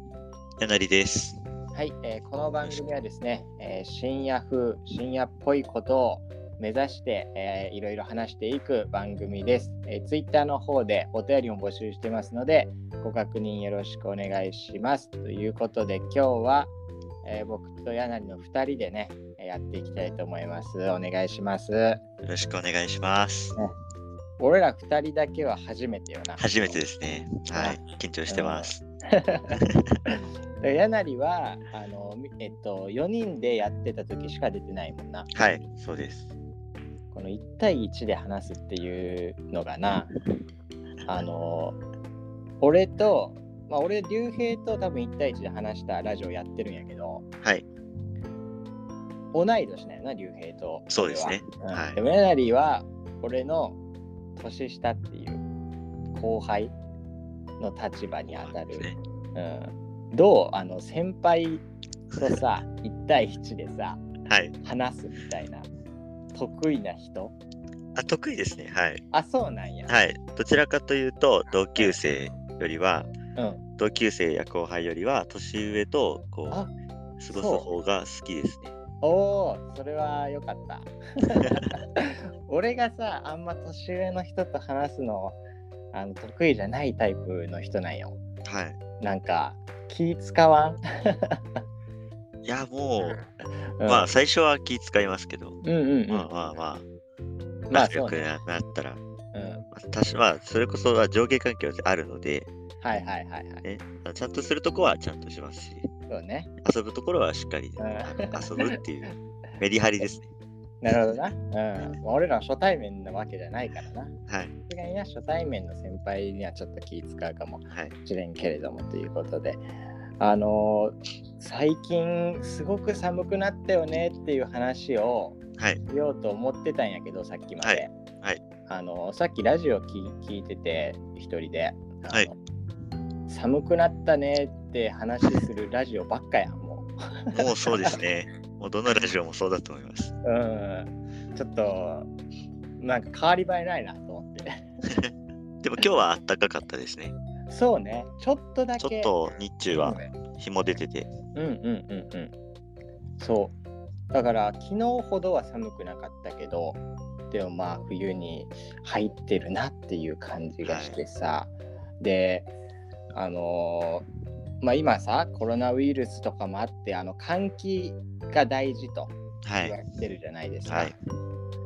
やなりです。はい、えーこの番組はですね、えー深夜風、深夜っぽいことを目指して、えーいろいろ話していく番組です、えー。Twitter の方でお便りも募集してますので、ご確認よろしくお願いします。ということで、今日は、えー僕と柳の2人でね、えーやっていきたいと思います。お願いします。よろしくお願いします。俺ら2人だけは初めてよな。初めてですね。はい。緊張してます。でやなりはあの、みえっと、4人でやってた時しか出てないもんな。はい。そうです。この1対1で話すっていうのがな、あの、俺と、まあ、俺、竜兵と多分1対1で話したラジオやってるんやけど、はい。同い年だよな、竜兵と。そうですね俺は。うんはいでもやなりは、俺の年下っていう後輩の立場に当たるです。ね。うんどうあの先輩とさ1対1でさはい。話すみたいな得意な人あ、得意ですね。はい。あそうなんや、はい。どちらかというと、同級生よりは、うん、同級生や後輩よりは、年上と、こう、あ過ごす方が好きですね。おおそれはよかった 俺がさあんま年上の人と話すのあの得意じゃないタイプの人なんよはい。なんか気使わん、いや、もうう、ん、 まあ、最初は気使いますけど、うんうんうんまあまあまあ、まあ仲そ良うくね、ななったら、うん、多少まあ、それこそは上下関係はあるので、はいはいはいはいあのちゃんとするとこはちゃんとしますし、そうね遊ぶところはしっかりうん あの遊ぶっていうメリハリですね。なるほどな、うん、俺ら初対面なわけじゃないからなはい。さすがにな初対面の先輩にはちょっと気使うかもはい。しれんけれどもということであのー最近すごく寒くなったよねっていう話をはい。しようと思ってたんやけどさっきまで、はいはいあのーさっきラジオ聞聞いてて一人で、あのはい寒くなったねって話するラジオばっかやんもうもうそうですね。もうどのラジオもそうだと思います。うんちょっとなんか変わり映えないなと思ってでも今日は暖かかったですね。そうねちょっとだけちょっと日中は日も出てて。うんうんうんうんそうだから昨日ほどは寒くなかったけどでもまあ冬に入ってるなっていう感じがしてさ、であのーまあ今さコロナウイルスとかもあってあの換気が大事とは言わい。れてるじゃないですか、はい。